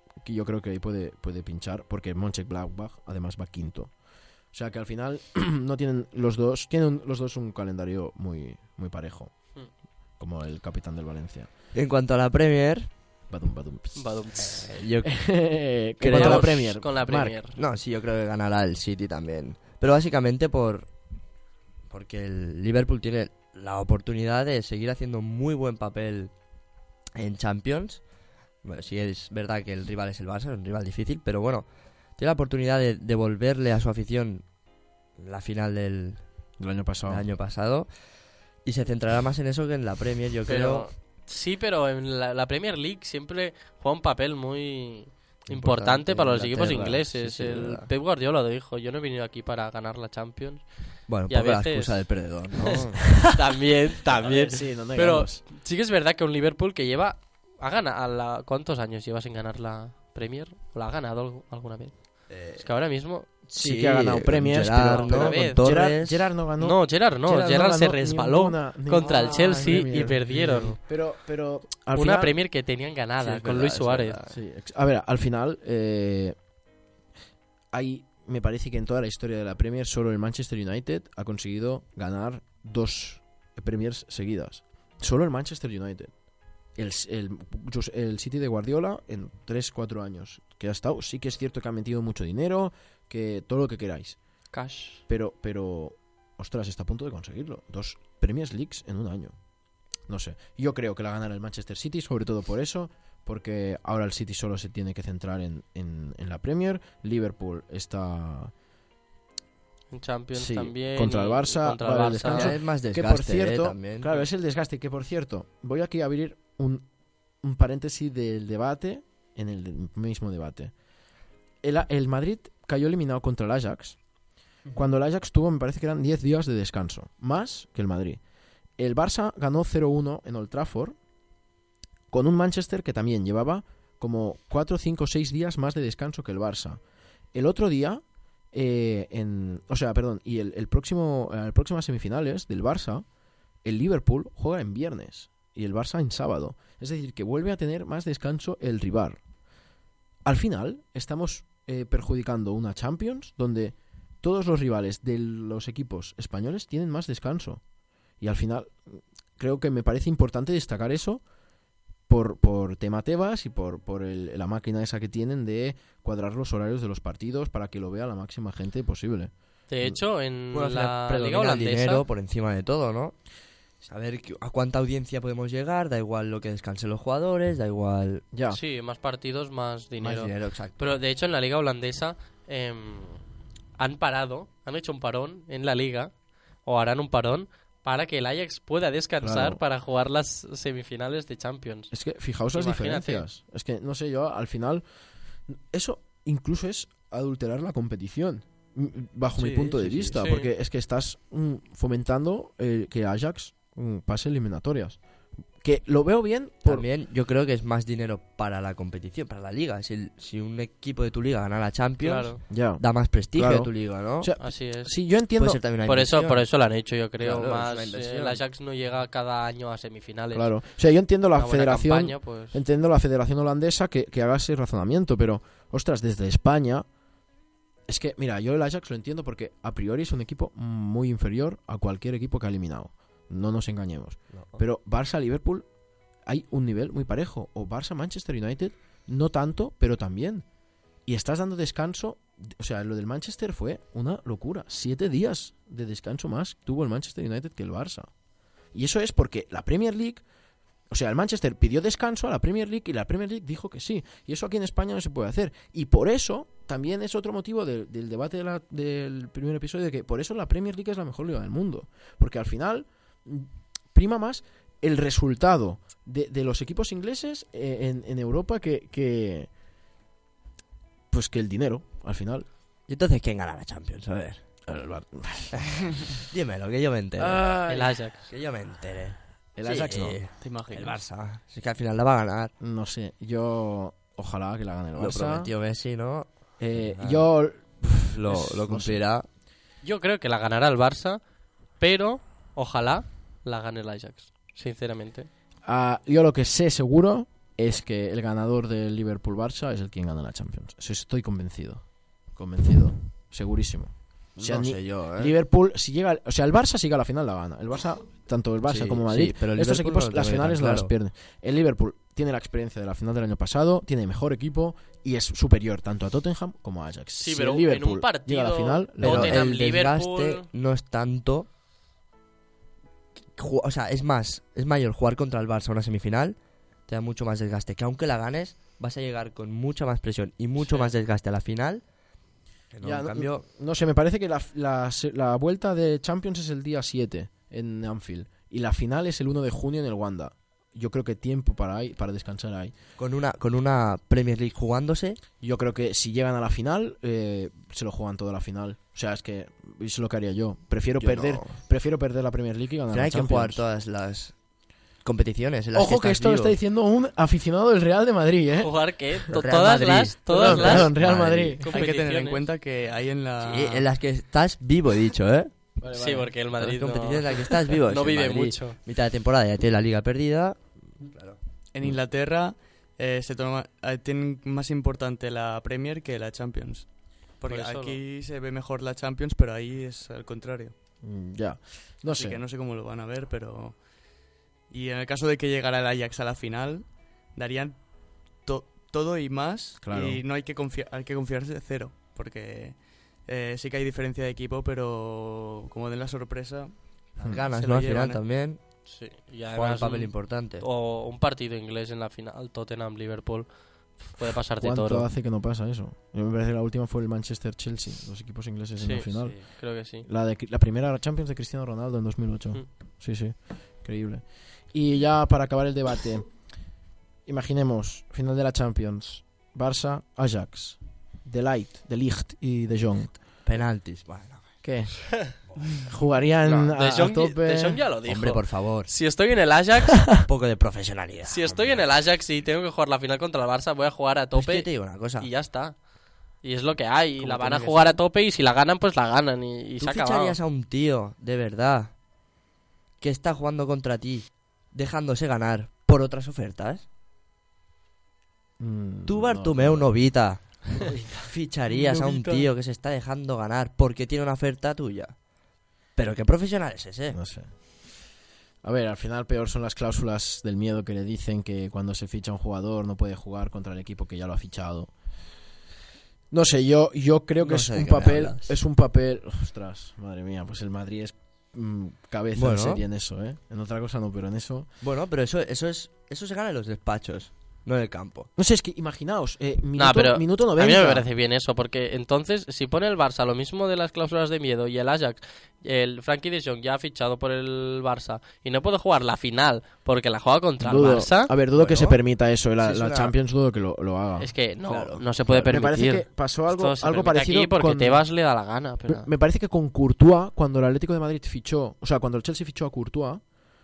que yo creo que ahí puede puede pinchar porque Mönchengladbach además va quinto. O sea que al final no tienen los dos tienen los dos un calendario muy muy parejo, Hmm. como el capitán del Valencia. En cuanto a la Premier, Badum badum. ps. Badum. eh, yo En cuanto a la Creo- Premier, Con la Marc, Premier. No, sí, yo creo que ganará el City también. Pero básicamente por porque el Liverpool tiene la oportunidad de seguir haciendo muy buen papel en Champions. Bueno, sí es verdad que el rival es el Barça, es un rival difícil, pero bueno, tiene la oportunidad de devolverle a su afición la final del, del año pasado. del año pasado y se centrará más en eso que en la Premier, yo creo. Pero, sí, pero en la, la Premier League siempre juega un papel muy importante, Importante, para los equipos Inglaterra, ingleses. sí, sí, el verdad. Pep Guardiola lo dijo, yo no he venido aquí para ganar la Champions. Bueno, un y a poco la veces- excusa del perdedor, ¿no? también, también. Sí, no Pero negamos. sí que es verdad que un Liverpool que lleva... Ha ganado, a la- ¿Cuántos años lleva sin ganar la Premier? ¿O la ha ganado algo- alguna vez? Eh, Es que ahora mismo... sí que ha ganado con premios, Gerrard, pero- ¿no? pero a Con ver, Torres. Gerard, Gerard Ah, no ganó. No, Gerard no. Gerard, Gerrard no se ganó resbaló ninguna- ninguna contra el Chelsea y Premier. perdieron. Pero, pero Una Premier que tenían ganada Sí, es con verdad, Luis es Suárez. verdad. Sí, ex- a ver, al final eh, hay, me parece que en toda la historia de la Premier solo el Manchester United ha conseguido ganar dos Premiers seguidas. Solo el Manchester United. El, s- el, Jus- el City de Guardiola en 3-4 años que ha estado. Sí que es cierto que ha metido mucho dinero, que todo lo que queráis. Cash. Pero, pero, ostras, está a punto de conseguirlo. Dos Premiers Leagues en un año. No sé. Yo creo que la ganará el Manchester City, sobre todo por eso, porque ahora el City solo se tiene que centrar en, en- en la Premier. Liverpool está En Champions sí, también. contra el y- Barça, contra para el el Barça. descanso. Ya es más que desgaste, por eh, cierto, también. claro, es el desgaste. Que por cierto, voy aquí a abrir un, un paréntesis del debate en el de- mismo debate. El, A- el Madrid cayó eliminado contra el Ajax cuando el Ajax tuvo, me parece que eran 10 días de descanso, más que el Madrid. El Barça ganó 0-1 en Old Trafford con un Manchester que también llevaba como 4, 5, 6 días más de descanso que el Barça. El otro día, eh, en, o sea, perdón, y el, el próximo, las próximas semifinales del Barça, el Liverpool juega en viernes y el Barça en sábado. Es decir, que vuelve a tener más descanso el rival. Al final, estamos eh, perjudicando una Champions donde todos los rivales de los equipos españoles tienen más descanso. Y al final, creo que me parece importante destacar eso por, por tema Tebas y por, por el- la máquina esa que tienen de cuadrar los horarios de los partidos para que lo vea la máxima gente posible. De hecho, en Bueno, al final la predomina Liga el Holandesa. dinero por encima de todo, ¿no? Saber que- a cuánta audiencia podemos llegar, da igual lo que descansen los jugadores, da igual Ya. Sí, más partidos, más dinero. más dinero, exacto. Pero de hecho, en la Liga Holandesa em, han parado, han hecho un parón en la Liga, o harán un parón, para que el Ajax pueda descansar Claro. para jugar las semifinales de Champions. Es que fijaos las Imagínate. diferencias. Es que, no sé, yo al final. Eso incluso es adulterar la competición. m- Bajo mi Sí, punto sí, de sí, vista. sí. Porque es que estás mm, fomentando eh, que Ajax mm, pase eliminatorias. Que lo veo bien por. También yo creo que es más dinero para la competición, para la liga. Si, el- si un equipo de tu liga gana la Champions, Claro, Ya. da más prestigio Claro. a tu liga, ¿no? O sea, así es. sí, yo entiendo. Puede ser también una Por eso, inversión. por eso lo han hecho, yo Claro, creo. es una más eh, inversión. el Ajax no llega cada año a semifinales. Claro. O sea, yo entiendo la Una buena federación. campaña, pues. Entiendo la Federación Holandesa que, que haga ese razonamiento, pero, ostras, desde España. Es que, mira, yo el Ajax lo entiendo porque a priori es un equipo muy inferior a cualquier equipo que ha eliminado. No nos engañemos. No. Pero Barça-Liverpool hay un nivel muy parejo. O Barça-Manchester United, no tanto, pero también. Y estás dando descanso. O sea, lo del Manchester fue una locura. Siete días de descanso más tuvo el Manchester United que el Barça. Y eso es porque la Premier League. O sea, el Manchester pidió descanso a la Premier League y la Premier League dijo que sí. Y eso aquí en España no se puede hacer. Y por eso también es otro motivo del, del debate de la- del primer episodio de que por eso la Premier League es la mejor liga del mundo. Porque al final mm, prima más el resultado de, de los equipos ingleses eh, en, en Europa que, que- Pues que el dinero, al final. ¿Y entonces quién ganará la Champions? A ver. El Bar- Dímelo, que yo me entere. El Ajax. Que yo me entere. Ah. El Sí, Ajax no. ¿Te imaginas? El Barça. Sí que al final la va a ganar. No sé, yo ojalá que la gane el Lo Barça. prometió Messi, ¿no? Eh, Ah. yo Lo, Es- lo no cumplirá. Yo creo que la ganará el Barça, pero ojalá la gane el Ajax, sinceramente. ah, yo lo que sé seguro es que el ganador del Liverpool Barça es el quien gana la Champions. Eso estoy convencido. Convencido, segurísimo. O sea, no ni- sé yo, ¿eh? Liverpool si llega, o sea, el Barça sigue a la final la gana. El Barça tanto el Barça Sí, como sí, Madrid, pero el estos Liverpool equipos no lo las veo tan finales no las claro. pierden. El Liverpool tiene la experiencia de la final del año pasado, tiene mejor equipo y es superior tanto a Tottenham como a Ajax. Sí, Si pero el en un Liverpool llega a la partido final, le Pero gana. Tottenham, el desgaste Liverpool. no es tanto. Ju- O sea, es más, es mayor jugar contra el Barça una semifinal. Te da mucho más desgaste. Que aunque la ganes, vas a llegar con mucha más presión y mucho Sí. más desgaste a la final. Que no, Ya, en no- cambio, No sé, me parece que la, la- la vuelta de Champions es el día 7 en Anfield y la final es el 1 de junio en el Wanda. Yo creo que tiempo para, ahí, para descansar ahí. con una, con una Premier League jugándose, Yo creo que si llegan a la final, eh, se lo juegan toda la final. O sea, es que eso es lo que haría yo. Prefiero Yo perder no. prefiero perder la Premier League y ganar Al final la hay que Champions. jugar todas las competiciones. en las Ojo que estás esto lo vivo. está diciendo un aficionado del Real de Madrid, ¿eh? Jugar que to- Real todas Madrid. las todas Perdón, las perdón, Real Madrid. Hay que tener en competiciones. cuenta que hay en la... Sí, en las que estás vivo, he dicho, ¿eh? Sí, porque el Madrid las competiciones en no, las que estás vivo. no Si el vive Madrid, mucho. Mitad de temporada ya tiene la liga perdida. En Inglaterra eh, se toma, eh, tienen más importante la Premier que la Champions. Porque Por eso aquí se ve mejor la Champions, pero ahí es al contrario. Mm, Ya. No Así sé. que no sé cómo lo van a ver, pero... Y en el caso de que llegara el Ajax a la final, darían to- todo y más. Claro. Y no hay que, confiar, hay que confiarse cero, porque eh, sí que hay diferencia de equipo, pero como den la sorpresa... Mm. Las ganas, Se ¿no? lo Al llevan, final ¿eh? también. Sí, y Juega un además papel un- importante. o un partido inglés en la final, Tottenham Liverpool puede pasarte ¿Cuánto todo. hace que no pasa eso? Yo me parece que la última fue el Manchester Chelsea, los equipos ingleses en la final. creo que sí. La, de, la primera Champions de Cristiano Ronaldo en 2008. Mm. Sí, sí. Increíble. Y ya para acabar el debate, imaginemos, final de la Champions, Barça, Ajax, De Light, De Ligt y De Jong. Penaltis. Bueno, ¿Qué? ¿Jugarían No, a, de, a Jong, tope? de Jong ya lo dijo. hombre, por favor. Si estoy en el Ajax, Un poco de profesionalidad. si estoy en hombre. el Ajax y tengo que jugar la final contra el Barça, voy a jugar a Pero es que tope yo te digo una cosa. y ya está. Y es lo que hay, y Como la van a tiene que jugar a tope y si la ganan, pues la ganan y, y ¿Tú se ha acabado. ficharías a un tío, de verdad, que está jugando contra ti, dejándose ganar por otras ofertas? Mm, Tú, no, Bartomeu claro. Novita, ficharías a un Novita. tío que se está dejando ganar porque tiene una oferta tuya. Pero qué profesional es ese. No sé. A ver, al final peor son las cláusulas del miedo que le dicen que cuando se ficha un jugador no puede jugar contra el equipo que ya lo ha fichado. No sé, yo, yo creo que No es sé de un qué me papel. hablas. Es un papel. Ostras, madre mía, pues el Madrid es mm, cabeza Bueno. de serie en eso, ¿eh? En otra cosa no, pero en eso. Bueno, pero eso, eso es eso se gana en los despachos, no en el campo. No sé, es que imaginaos, eh, minuto, pero minuto A 90. mí no me parece bien eso, porque entonces, si pone el Barça lo mismo de las cláusulas de miedo y el Ajax, el Frankie de Jong ya ha fichado por el Barça y no puede jugar la final porque la juega contra Dudo- Ah, el Barça, a ver, dudo que Bueno. se permita eso. eh, La, Sí, es la una- Champions dudo que lo, lo haga. es que no, Claro. no se puede me parece permitir. que pasó algo, Esto se algo permite parecido aquí porque con, Tebas le da la gana, pero... Me parece que con Courtois, cuando el Atlético de Madrid fichó, o sea, cuando el Chelsea fichó a Courtois,